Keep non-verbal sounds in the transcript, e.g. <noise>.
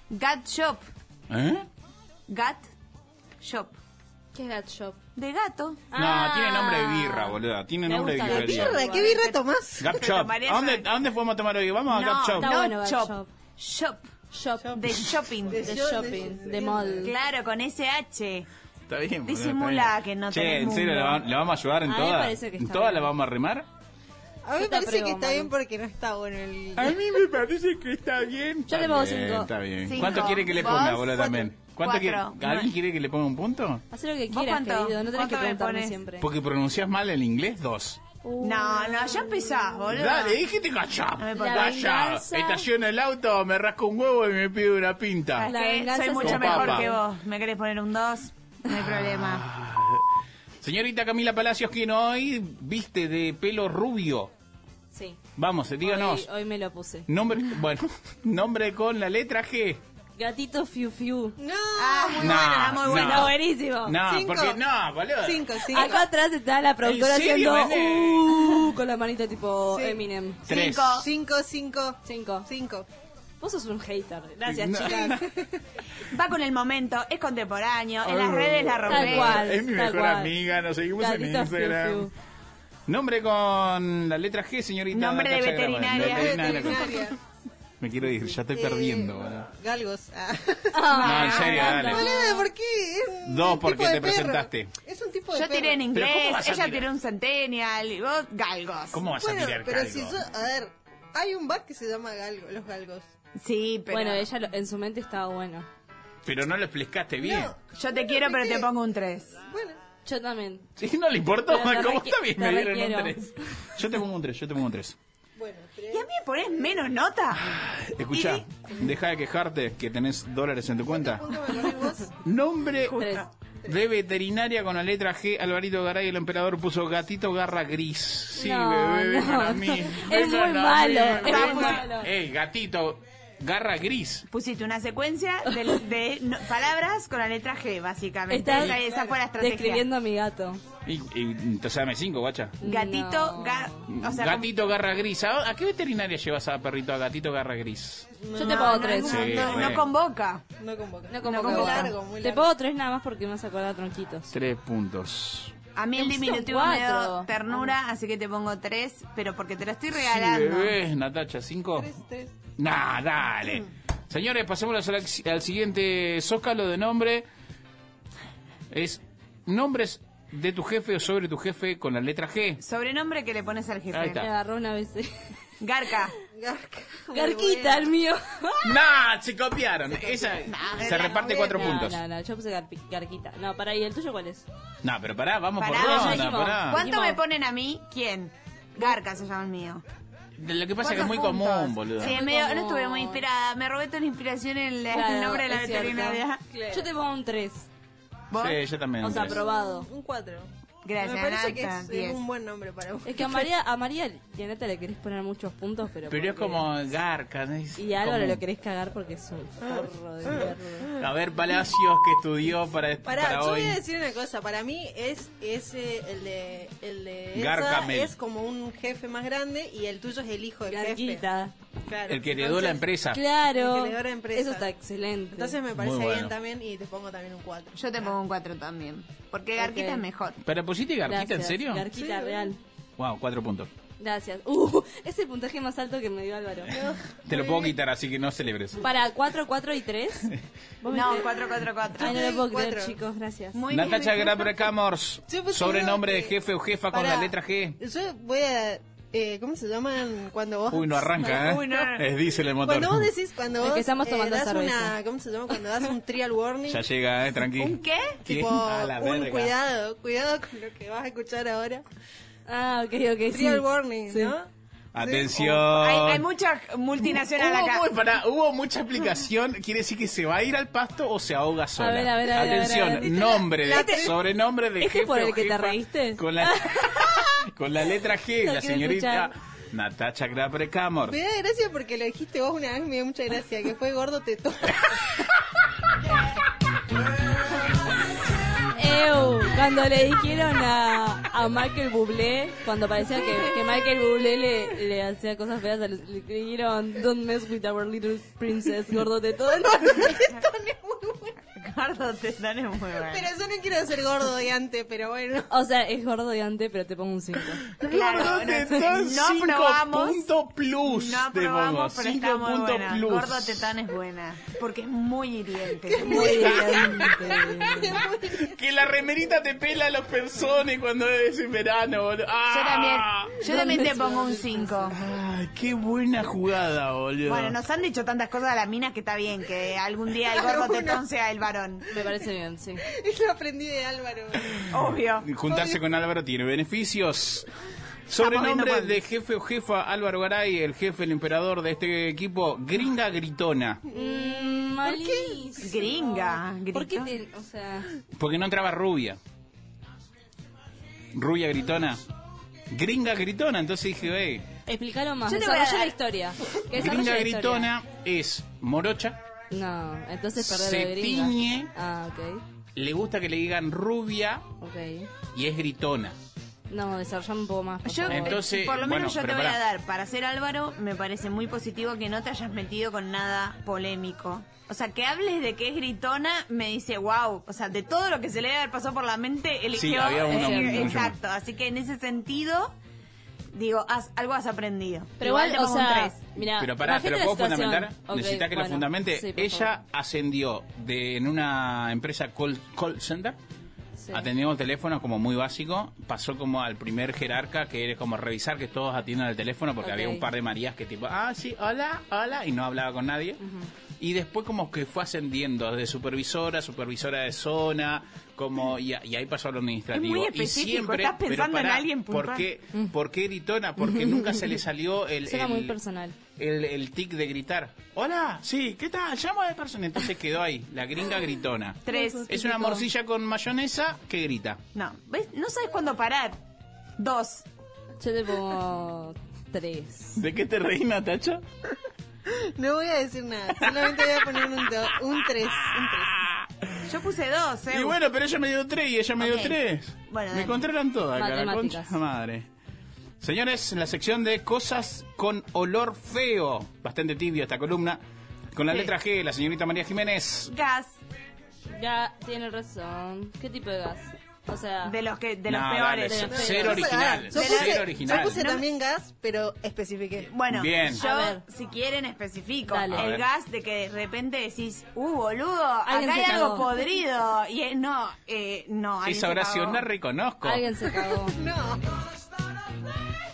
Gat Shop. ¿Eh? Gat Shop. ¿Qué es Gat Shop? De gato. No, Ah. tiene nombre de birra, boluda. Tiene Me nombre de gusta la birrería. birra. ¿Para ¿qué birra tomás? Gap Shop. María ¿A dónde, sabe. ¿A dónde podemos tomar hoy? Vamos a Gap Shop. Está no bueno Gat Shop. Shop. Shop. Shop. De shopping. De shopping. De mall. Claro, con SH. Está bien. boluda, Disimula está bien. que no Che, tenés ¿en serio mundo. la, va- la vamos a ayudar en A mí me todas? parece que ¿En está todas la bien. vamos a remar? A mí me Yo te parece apruebo, que está Mari. bien porque no está bueno el... A mí me parece que está bien. Yo Está le pongo bien, cinco. Está bien. Cinco. ¿Cuánto quiere que le ¿Vos? ponga, boludo, Cuatro. también? ¿Cuánto quiere? Cuatro. ¿Alguien quiere que le ponga un punto? Haz lo que ¿Vos quieras, cuánto? querido. No tenés ¿Cuánto que me preguntarme pones? siempre. Porque pronuncias mal el inglés, dos. No, no, ya empezás, boludo. Dale, dijiste cachá. me importa. Cachá. venganza. Estaciono el auto, me rasco un huevo y me pido una pinta. La Que venganza soy es mucho con mejor papa. que vos. ¿Me querés poner un 2? No hay problema. Señorita Camila Palacios, quien hoy viste de pelo rubio. Sí. Vamos, eh, díganos. Hoy, hoy me lo puse. Nombre, bueno, <laughs> nombre con la letra G. Gatito Fiu Fiu. No, Ah, muy <laughs> no. bueno. buena, muy buena. Está buenísimo. No, Cinco. porque no, boludo. Cinco, cinco. Acá atrás está la productora ¿En serio, haciendo Vene? uh, con la manita tipo Sí. Eminem. Tres. Cinco. Cinco, cinco, Cinco. cinco. Vos sos un hater. Gracias, No. chicas. Va con el momento, es contemporáneo, en las redes la Tal rompemos. cual. Es mi tal mejor cual. amiga, nos seguimos en Gatito Fiu Instagram. Fiu. Nombre con la letra G, señorita. Nombre de Natacha Graban. veterinaria. Soy Veterinaria. veterinaria. Me quiero ir, ya estoy Eh, perdiendo. boludo. Galgos. Ah. <laughs> No, <laughs> en serio, Ah. dale. Boluda, ¿por qué? Es un Dos, tipo porque de te perro. presentaste. Es un tipo de Yo perro. tiré en Pero ¿cómo inglés, vas a ella tirar? tiró un centennial, y vos galgos. ¿Cómo vas Bueno, a tirar pero calgo? si yo, a ver, hay un bar que se llama Galgo, Los Galgos. Sí, pero Bueno, ella lo- en su mente estaba bueno. Pero no lo explicaste bien. No. yo te quiero, pero te pongo un 3. Bueno, Yo también. Sí, no le importó, Pero te ¿cómo requi- está bien? te Me dieron un requiero. 3. Yo te pongo un 3, yo te pongo un 3. bueno. tres. ¿Y a mí me pones menos nota? Escucha, deja de quejarte que tenés dólares en tu cuenta. Punto me ponés vos. Nombre Tres. de veterinaria con la letra G, Alvarito Garay, el emperador puso gatito garra gris. Sí, No, bebé, no. para mí. Es Vengan muy a mí, malo, vengan es a muy mí. malo. Ey, gatito garra gris. Pusiste una secuencia de, de no- palabras con la letra G, básicamente. Estás esa, esa fue la estrategia. describiendo a mi gato. Y, y entonces dame 5, guacha. Gatito, No. ga- o sea, gatito garra gris. ¿A, a qué veterinaria llevas a perrito a gatito garra gris? Yo te no, pongo no, tres. No, Sí, no- re. no convoca. No convoca. No como No como- muy largo, muy Te largo. pongo tres nada más porque me vas a acordar tronquitos. 3 puntos. A mí el Te pusieron diminutivo me dio cuatro. Ah. ternura, así que te pongo tres, pero porque te lo estoy Sí, regalando. bebés, Natacha, 5. Tres, tres. Nah, dale. Señores, pasémonos al, al siguiente zócalo de nombre. Es nombres de tu jefe o sobre tu jefe con la letra G. Sobrenombre que le pones al jefe. Ahí está. Me agarró una vez. Garca. Garca. muy Garquita, el mío. Nah, se copiaron. Esa se reparte 4 no, puntos. no, no, yo puse garpi- garquita. No, para ahí, ¿el tuyo cuál es? No, pero pará, vamos Pará, por ya ronda, dijimos. pará. ¿Cuánto Dijimos- me ponen a mí? ¿Quién? Garca se llama el mío. Lo que pasa es que es muy ¿Cuántos común, puntos? boludo. Sí, Muy medio- no común. estuve muy inspirada. Me robé toda la inspiración en el, el Oh. Claro, nombre de la es cierto. veterinaria. Yo te pongo un tres. ¿Vos? Sí, yo también. O sea, tres. aprobado. Un cuatro. Gracias, Me parece que Nata, es, diez. es un buen nombre para vos. Es que a María, a María y a Nata le querés poner muchos puntos, pero. Pero es porque- como garca. ¿no? Es Y a Álvaro como- lo querés cagar porque es un forro de mierda. A ver, Palacios, que estudió para, Pará, para yo hoy. voy a decir una cosa. Para mí es ese, el de, el de Elsa Gargamel. es como un jefe más grande y el tuyo es el hijo del jefe. Garquita. Claro. El que heredó la Entonces- empresa. Claro. Emprendedora empresa. Eso está excelente. Entonces me parece Muy bueno. bien también y te pongo también un 4. Yo te pongo un 4 también. Porque Garquita Ok. es mejor. ¿Pero pusiste garquita, Gracias. en serio? Garquita Sí. real. Wow, cuatro puntos. Gracias. Uh, es el puntaje más alto que me dio Álvaro. Te lo puedo quitar, así que no celebres. Para 4, 4 y <laughs> 3. No, 4, 4, 4. Ay, no lo puedo Cuatro. creer, chicos. Gracias. Muy bien. Natacha Grabrecamors, pues, Yo puse sobrenombre de uno que- jefe o jefa con Pará. la letra G. Yo voy a. eh, ¿Cómo se llaman cuando vos.? Uy, no arranca, ¿eh? Uy, no. Es diésel el motor. <laughs> Cuando vos decís. Cuando Es vos. eh, que estamos tomando das cerveza. una. ¿Cómo se llama? Cuando das <laughs> un trial warning. Ya llega, eh, tranqui. ¿Un qué? Tipo, A la un verga. cuidado, cuidado con lo que vas a escuchar ahora. Ah, ok, ok. Trial sí. warning, Sí. ¿no? Atención. Hay, hay mucha multinacional Hubo, acá. muy- pará, hubo mucha explicación, quiere decir que se va a ir al pasto o se ahoga sola. A ver, a ver, a ver, Atención, a ver, a ver. nombre, de- La Este te- sobrenombre de ¿Este jefe por el o que te jefa reíste? Con la, <laughs> con la letra G, No la quiero señorita escuchar. Natacha Grabrecamor. Me da gracia porque lo dijiste vos una vez, me dio mucha gracia, que fue gordo <laughs> tetón. Ew, cuando le dijeron a, a Michael Bublé, cuando parecía que, que Michael Bublé le, le hacía cosas feas, le, le dijeron Don't mess with our little princess, gordo de todo. tetón es muy bueno. Gardo Tetón es muy bueno. Pero yo no quiero ser gordo de antes, pero bueno. O sea, es gordo de antes, pero te pongo un 5. Claro, Gordo no- Tetón, no cinco probamos. punto plus. No te pongo, probamos, pero cinco está muy punto buena. plus. Gordo Tetón es buena. Porque es muy hiriente. Muy <laughs> elegante. Que la remerita te pela los personas cuando es en verano, boludo. Yo también, ¡Ah! yo también te pongo un 5. Ay, qué buena jugada, boludo. Bueno, nos han dicho tantas cosas a las minas que está bien que algún día el gordo tetón sea el varón. Me parece bien, sí. Lo aprendí de Álvaro. Obvio. Juntarse con Álvaro tiene beneficios. Sobrenombre de jefe o jefa Álvaro Garay, el jefe, el emperador de este equipo, gringa gritona. Mm, malísimo. Gringa, ¿Por qué gritó. te, o sea, Porque no entraba rubia. Rubia gritona. Gringa gritona, entonces dije, hey, Explícalo más. Yo Yo te voy a la dar- <laughs> historia. Que desarrolle Gringa la historia. gritona es morocha, No, entonces perder Se de gringa. tiñe. Ah, ok. le gusta que le digan rubia Ok. y es gritona. No, desarrollame un poco más. por Yo, favor. Entonces, eh, por lo menos bueno, yo te pero voy a pará. dar, para ser Álvaro, me parece muy positivo que no te hayas metido con nada polémico. O sea, que hables de que es gritona, me dice, wow. O sea, de todo lo que se le debe haber pasado por la mente, eligió. había uno eh, mucho más. exacto, así que en ese sentido, digo, has- algo has aprendido. Pero igual, te o pongo un sea, tres. mira, Pero pará, ¿te lo imagínate puedo la situación. fundamentar? Ok, Necesitas que lo bueno, fundamente. sí, por Ella favor. ascendió de, en una empresa call, call center, Sí. atendiendo el teléfono como muy básico, pasó como al primer jerarca, que era como revisar que todos atiendan el teléfono, porque Ok. había un par de Marías que tipo, ah, sí, hola, hola, y no hablaba con nadie. Y después como que fue ascendiendo de supervisora, supervisora de zona, como y, a- y ahí pasó a lo administrativo. Es muy y específico, siempre, estás pero pensando en pará, alguien ¿por puntual. Mm. qué, ¿Por qué gritona? Porque nunca se le salió el... Suena muy el- personal. el, el tic de gritar. Hola, sí, ¿qué tal? Llamo de persona. Entonces quedó ahí, la gringa gritona. Tres. Es una morcilla con mayonesa que grita. No, ¿ves? No sabes cuándo parar. Dos. Yo le pongo tres. ¿De qué te reí, Natacha? No voy a decir nada, solamente voy a poner un 3. Un 3. Yo puse dos, ¿eh? Y bueno, pero ella me dio tres y ella me Ok. dio tres. Bueno, me dale. controlan toda, acá, la concha Matemáticas. de la madre. Señores, en la sección de cosas con olor feo. Bastante tibio esta columna. Con la Sí. letra G, la señorita María Jiménez. Gas, Ya tiene razón. ¿qué tipo de gas? O sea, de los, que, de los No, peores. dale, De los cero peores. original. ah, Yo De puse, Cero original. yo puse también gas, pero especifiqué. Bueno, Bien. yo, A ver. si quieren, especifico. Dale. A ver. El gas de que de repente decís, uh, boludo, Alguien acá hay se algo cagó". podrido. Y eh, no, eh, no. alguien Esa se oración cagó. la reconozco. alguien se cagó. No,